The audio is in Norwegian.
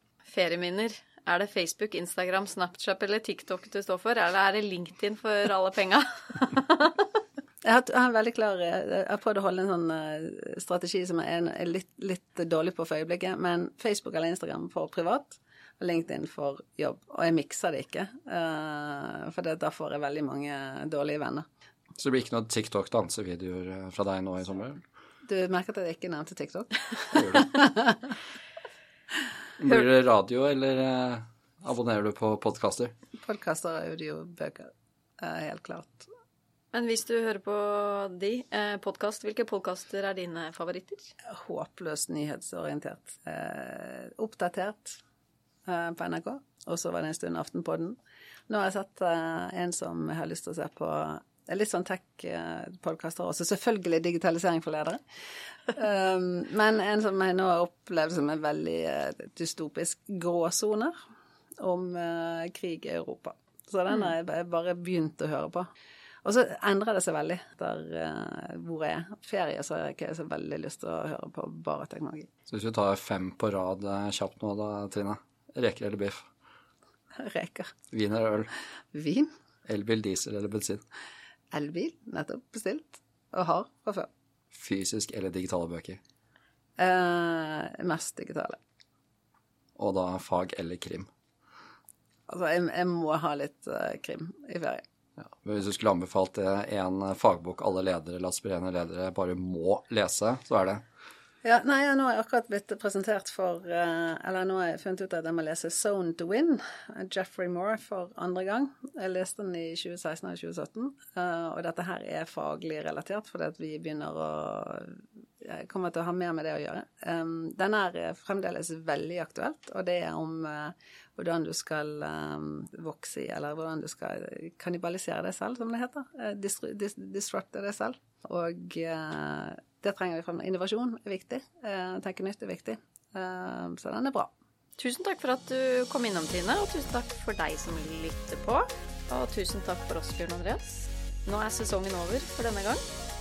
Ferieminner. Er det Facebook, Instagram, Snapchat eller TikTok du står for, eller er det LinkedIn for alle penga? jeg har, jeg har veldig klar Jeg har prøvd å holde en sånn eh, strategi som er, er litt, litt, dårlig på for øyeblikket, men Facebook eller Instagram for privat LinkedIn for jobb. Og jeg mikser det ikke, uh, for da får jeg veldig mange dårlige venner. Så det blir ikke noen TikTok-dansevideoer eh, fra deg nå i sommer? Du merket at jeg ikke nevnte TikTok? Blir det radio, eller uh, abonnerer du på podkaster? Podkaster, audiobøker, uh, helt klart. Men hvis du hører på de, eh, podkast, hvilke podkaster er dine favoritter? Håpløst nyhetsorientert. Eh, oppdatert. Eh, på NRK, og så var det en stund Aftenpodden. Nå har jeg sett uh, en som jeg har lyst til å se på er litt sånn tech-podkaster også. Selvfølgelig digitalisering for ledere. Um, men en som jeg nå har opplevd som en veldig dystopisk gråsoner om krig i Europa. Så den har jeg bare begynt å høre på. Og så endrer det seg veldig der hvor jeg er. Ferie så har jeg ikke så veldig lyst til å høre på bare teknologi. Så hvis vi tar fem på rad kjapt nå da, Trine. Reker eller biff? Reker. Vin eller øl? Vin. Elbil, diesel eller bensin? Elbil, nettopp bestilt. Og har fra før. Fysisk eller digitale bøker? Eh, mest digitale. Og da fag eller krim? Altså, jeg, jeg må ha litt krim i ferie. Ja, men hvis du skulle anbefalt en fagbok alle ledere eller aspirerende ledere bare må lese, så er det? Ja, nei, Nå har jeg akkurat blitt presentert for eh, Eller nå har jeg funnet ut at jeg må lese 'Zone to Win', Jeffrey Moore, for andre gang. Jeg leste den i 2016 og 2017, eh, og dette her er faglig relatert, fordi at vi begynner å Jeg kommer til å ha mer med det å gjøre. Den er fremdeles veldig aktuelt, og det er om eh, hvordan du skal vokse i, eller hvordan du skal kannibalisere deg selv, som det heter. Disrupte deg selv. Og det trenger vi frem. Innovasjon er viktig. Uh, tenke nytt er viktig. så den er bra. Tusen takk for at du kom innom, Tine, og tusen takk for deg som lytter på. Og tusen takk for oss, Bjørn Andreas. Nå er sesongen over for denne gang.